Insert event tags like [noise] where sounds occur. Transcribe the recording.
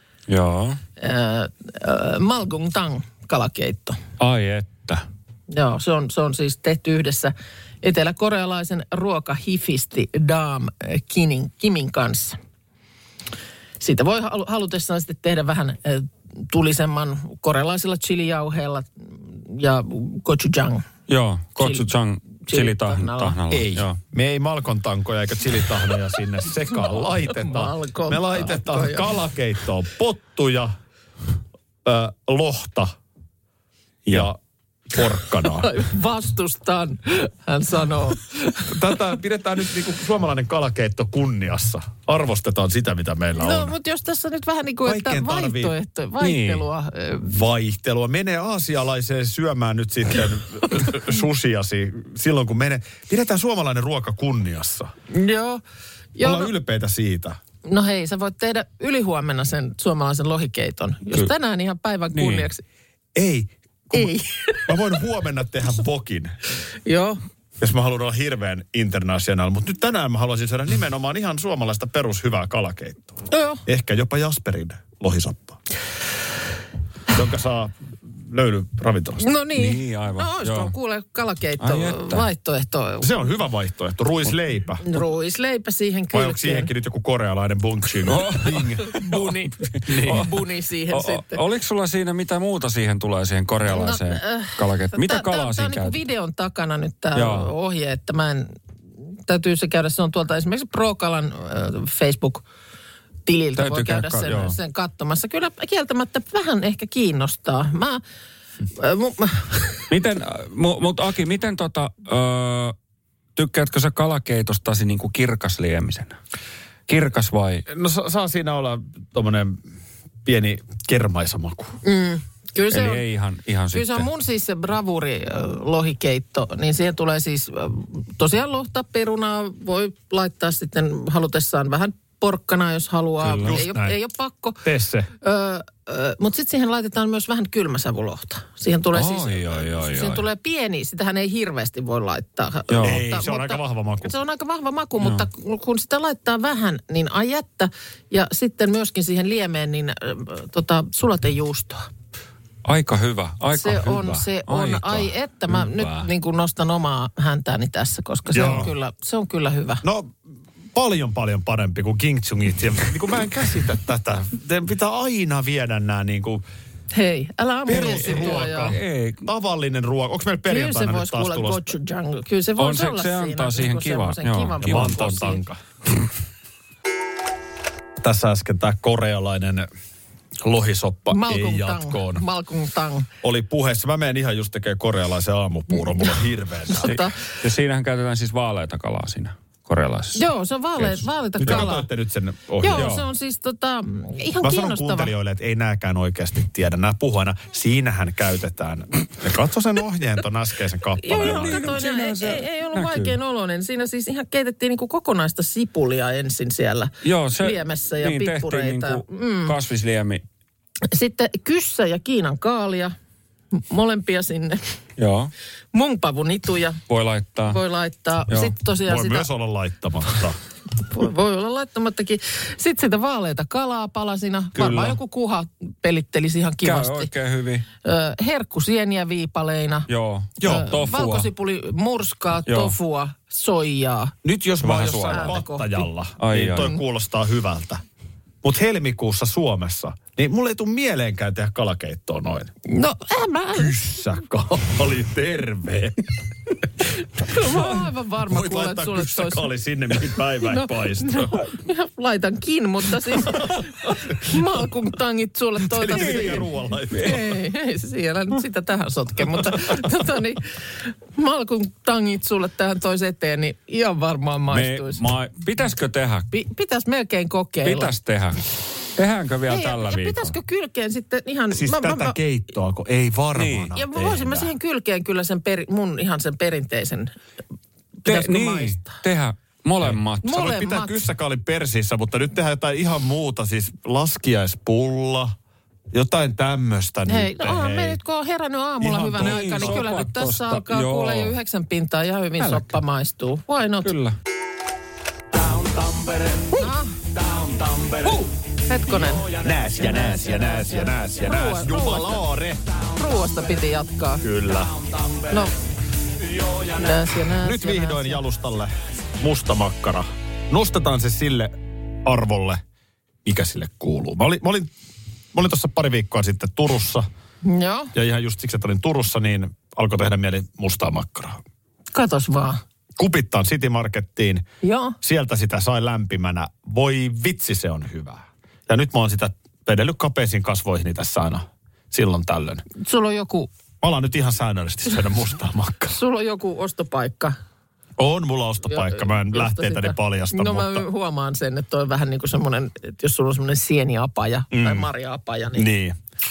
Joo. Ää, ää, Malgung Tang kalakeitto. Ai että. Joo, se on, se on siis tehty yhdessä eteläkorealaisen ruokahifisti Daam äh, Kinin, Kimin kanssa. Siitä voi halu- halutessaan sitten tehdä vähän äh, tulisemman korealaisilla chilijauheilla ja gochujang. Joo, gochujang chilitahnalla. chilitahnalla. Ei. Joo. Me ei malkon tankoja eikä chilitahnoja sinne [laughs] sekaan laiteta. Malkon Me laitetaan tankoja. kalakeittoon pottuja, ö, lohta ja [laughs] porkkanaa. Vastustan, hän sanoo. Tätä pidetään nyt niinku suomalainen kalakeitto kunniassa. Arvostetaan sitä, mitä meillä on. No, mutta jos tässä nyt vähän niin kuin, että Kaikkeen tarvii- Niin. vaihtoehto, vaihtelua. äh, vaihtelua. Mene aasialaiseen syömään nyt sitten [laughs] susiasi silloin, kun menee. Pidetään suomalainen ruoka kunniassa. Joo. Joo, Joo, Ollaan ylpeitä siitä. No hei, sä voit tehdä ylihuomenna sen suomalaisen lohikeiton. Jos Kyllä. tänään ihan päivän Niin. kunniaksi. Ei. kun Ei. Mä voin huomenna tehdä vokin, Joo. jos mä haluan olla hirveän international. Mutta nyt tänään mä haluaisin saada nimenomaan ihan suomalaista perushyvää kalakeittoa. Joo. Ehkä jopa Jasperin lohisoppa, jonka saa löydy ravintolasta. No niin. Niin, aivan. No olisiko Joo. kuule kalakeitto Ai että. vaihtoehto. Se on hyvä vaihtoehto, ruisleipä. Ruisleipä siihen Vai kylkeen. onko siihenkin nyt joku korealainen bunchi? [laughs] [laughs] Buni. niin. Buni siihen O, o, sitten. oliko sulla siinä mitä muuta siihen tulee siihen korealaiseen no, äh, kalakettoon? Mitä tää- kalaa tää siinä on niinku käytetään? videon takana nyt tämä Joo. ohje, että mä en, täytyy se käydä, se on tuolta esimerkiksi ProKalan äh, Facebook tililtä voi Täytyy käydä käydä, sen, joo. sen katsomassa. Kyllä kieltämättä vähän ehkä kiinnostaa. Mä, Mm. äh, mu, mä [laughs] Miten, äh, mu, mut Aki, miten tota, ö, tykkäätkö sä kalakeitostasi niinku kirkasliemisenä? Kirkas vai? No sa- saa siinä olla tommonen pieni kermaisamaku. kyllä se Eli on, ei ihan, ihan Kyllä se sitten. on mun siis se bravuri äh, lohikeitto, niin siihen tulee siis äh, tosiaan lohta, perunaa, voi laittaa sitten halutessaan vähän porkkanaa, jos haluaa. Kyllä, ei, just ole, näin. ei ole pakko. Tee se. Öö, öö, Mutta sitten siihen laitetaan myös vähän kylmäsavulohta. Siihen tulee siis, Ai, ai, ai, siihen ai. tulee pieni, sitähän ei hirveästi voi laittaa. Joo. Ei, se on aika vahva maku. Se on aika vahva maku, mutta kun sitä laittaa vähän, niin ai jättä. Ja sitten myöskin siihen liemeen, niin öö, tota, sulatejuustoa. Aika hyvä, aika se hyvä. on, se on. aika ai että, mä nyt hyvä. niin kuin nostan omaa häntääni tässä, koska se Joo. on, kyllä, se on kyllä hyvä. No paljon paljon parempi kuin King Chungit. Ja, niin kuin mä en käsitä tätä. Teidän pitää aina viedä nämä niin kuin Hei, älä ambulinssi tuo. perusruoka. joo. Ei. Tavallinen ruoka. Onko meillä Kyllä se perjantaina nyt voisi taas kuulla tulossa? gochujang. Kyllä se On voisi se- olla se siinä. antaa siihen niinku kivan, semmoisen joo, kivan kivan makuun Vantaan siinä. tanka. Tässä äsken tämä korealainen lohisoppa ei Malkung jatkoon. tang. Malkung tang. Oli puheessa. Mä menen ihan just tekemään korealaisen aamupuuron. Mulla on hirveän nälkä. Tota, Ja siinähän käytetään siis vaaleita kalaa siinä korealaisessa. joo, se on vaale, vaalita Nyt kalaa. katsoitte nyt sen ohi. Joo, se on siis tota, ihan Mä sanon kiinnostava. kuuntelijoille, että ei nääkään oikeasti tiedä. Nämä puhuina, siinähän käytetään. Ja katso sen ohjeen ton äskeisen Joo, kappaleen. joo, Niin, katoin, no ei, sinänsä ei, ei ollut näkyy. vaikein oloinen. Siinä siis ihan keitettiin niinku kokonaista sipulia ensin siellä Joo, se, liemessä ja niin, pippureita. tehtiin niinku mm. kasvisliemi. Sitten kyssä ja Kiinan kaalia, m- molempia sinne. Joo, Mungpavunituja voi laittaa. voi laittaa. Joo. Sitten tosiaan Voi sitä, myös olla laittamatta. voi- voi olla laittamattakin. Sitten sitä vaaleita kalaa palasina. Kyllä. Varmaan joku kuha pelittelisi ihan Käy kivasti. oikein hyvin. Ö, herkkusieniä viipaleina. Joo, joo Ö, tofua. Valkosipuli, murskaa, Joo. tofua, soijaa. Nyt jos mä oon Vähän jossain suolaa. pattajalla, Ai, niin ai. toi kuulostaa hyvältä. Mutta helmikuussa Suomessa, niin mulle ei tule mieleenkään tehdä kalakeittoa noin. No, en mä, Kyssä kaali, terve. kyllä mä oon aivan varma, Voit kuule, että laittaa sulle kyssä tois... kaali sinne, mihin päivä ei paista. No, laitankin, mutta [laughs] siis malkumtangit sulle Eli toivottavasti. sitä ruoanlaittoa. Ei, ei siellä nyt sitä tähän sotke, mutta tota niin, malkun tangit sulle tähän tois eteen, niin ihan varmaan Me, maistuisi. Me, ma, pitäiskö tehdä? Pi, pitäis melkein kokeilla. Pitäis tehdä. Tehdäänkö vielä Hei, ja, tällä ja viikolla? pitäisikö kylkeen sitten ihan... Siis tätä keittoa, kun ei varmana Niin. ja mä voisin mä tehdä. siihen kylkeen kyllä sen peri, mun ihan sen perinteisen... Te, Pitäisikö niin, maistaa? tehdä molemmat. Mo- Sä voit Molemmat. pitää kyssäkaalin persissä, mutta nyt tehdään jotain ihan muuta, siis laskiaispulla, jotain tämmöistä Hei, nyt. no onhan me nyt kun on herännyt aamulla Ihan hyvän tosi aikaa, niin sopa kyllä nyt tässä tosta. alkaa Joo. kuulee jo yhdeksän pintaa ja hyvin Älkää. soppa maistuu. Why not? Kyllä. Ah. Hetkonen, Nääs ja nääs ja nääs ja nääs ja Ruoan- ruoan- Jumalaare. ruoasta piti jatkaa. Kyllä. No, nääs ja nääs Nyt ja vihdoin nääs. jalustalle musta makkara. Nostetaan se sille arvolle, mikä sille kuuluu. Mä olin, mä olin, mä olin tuossa pari viikkoa sitten Turussa. Joo, Ja ihan just siksi, että olin Turussa, niin alkoi tehdä mieli mustaa makkaraa. katos vaan. Kupittaan City Markettiin. Joo. Sieltä sitä sai lämpimänä. Voi vitsi, se on hyvää. Ja nyt mä oon sitä vedellyt kapeisiin kasvoihini tässä aina silloin tällöin. Mä Sulla on joku, alan nyt ihan säännöllisesti syödä mustaa makkaraa. sulla on joku ostopaikka. On mulla ostopaikka, mä en josta lähteitäni sitä- paljasta, No mutta... mä huomaan sen, että toi on vähän niin kuin semmoinen, että jos sulla on semmoinen sieniapaja mm. tai marjaapaja, niin, niin Niin.